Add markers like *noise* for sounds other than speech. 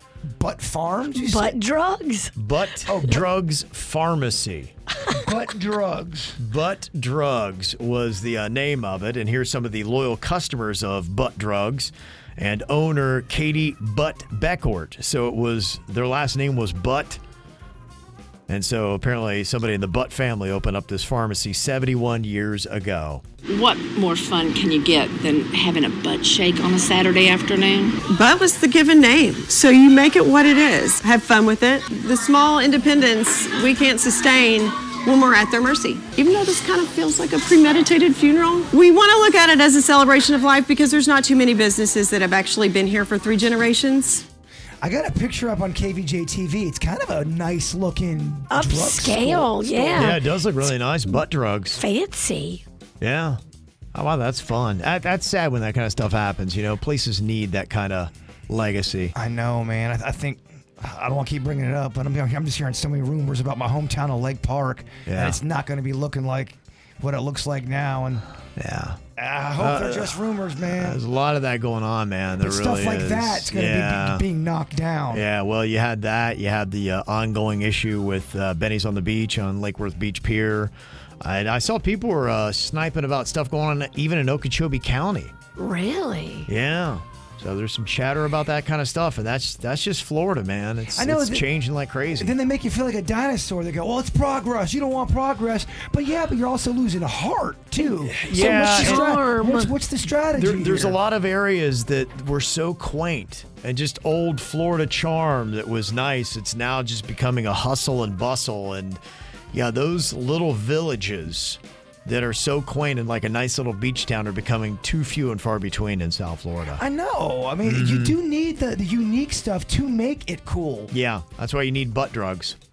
Butt farms? you Butt said? drugs? Butt Drugs Pharmacy. *laughs* Butt drugs. Butt Drugs was the uh, name of it, and here's some of the loyal customers of Butt Drugs and owner Katie Butt Beckort. So it was their last name was Butt, and so apparently somebody in the Butt family opened up this pharmacy 71 years ago. What more fun can you get than having a butt shake on a Saturday afternoon? Butt was the given name, so you make it what it is. Have fun with it. The small independence we can't sustain when we're at their mercy. Even though this kind of feels like a premeditated funeral, we want to look at it as a celebration of life because there's not too many businesses that have actually been here for three generations. I got a picture up on KVJ TV. It's kind of a nice looking Upscale, drugstore. yeah. Yeah, it does look really nice. Butt Drugs. Fancy. Yeah. Oh wow, that's fun. That, that's sad when that kind of stuff happens. You know, places need that kind of legacy. I know, man. I, I think I don't want to keep bringing it up, but I'm, I'm just hearing so many rumors about my hometown of Lake Park, Yeah. and it's not going to be looking like what it looks like now. And yeah, I hope Uh, they're just rumors, man. There's a lot of that going on, man. There But really stuff like is. that's going to yeah. be, be being knocked down. Yeah, well, you had that. You had the uh, ongoing issue with uh, Benny's on the beach on Lake Worth Beach Pier. And I saw people were uh, sniping about stuff going on even in Okeechobee County. Really? Yeah. So there's some chatter about that kind of stuff, and that's that's just Florida, man. It's, I know it's that- changing like crazy. Then they make you feel like a dinosaur. They go, "Well, it's progress. You don't want progress, but yeah, but you're also losing a heart too. Yeah, so what's, the and- strat- what's, what's the strategy? There- there's a here? lot of areas that were so quaint and just old Florida charm that was nice. It's now just becoming a hustle and bustle. And yeah, those little villages that are so quaint and like a nice little beach town are becoming too few and far between in South Florida. I know. I mean, you Mhm. do need the, the unique stuff to make it cool. Yeah, that's why you need butt drugs.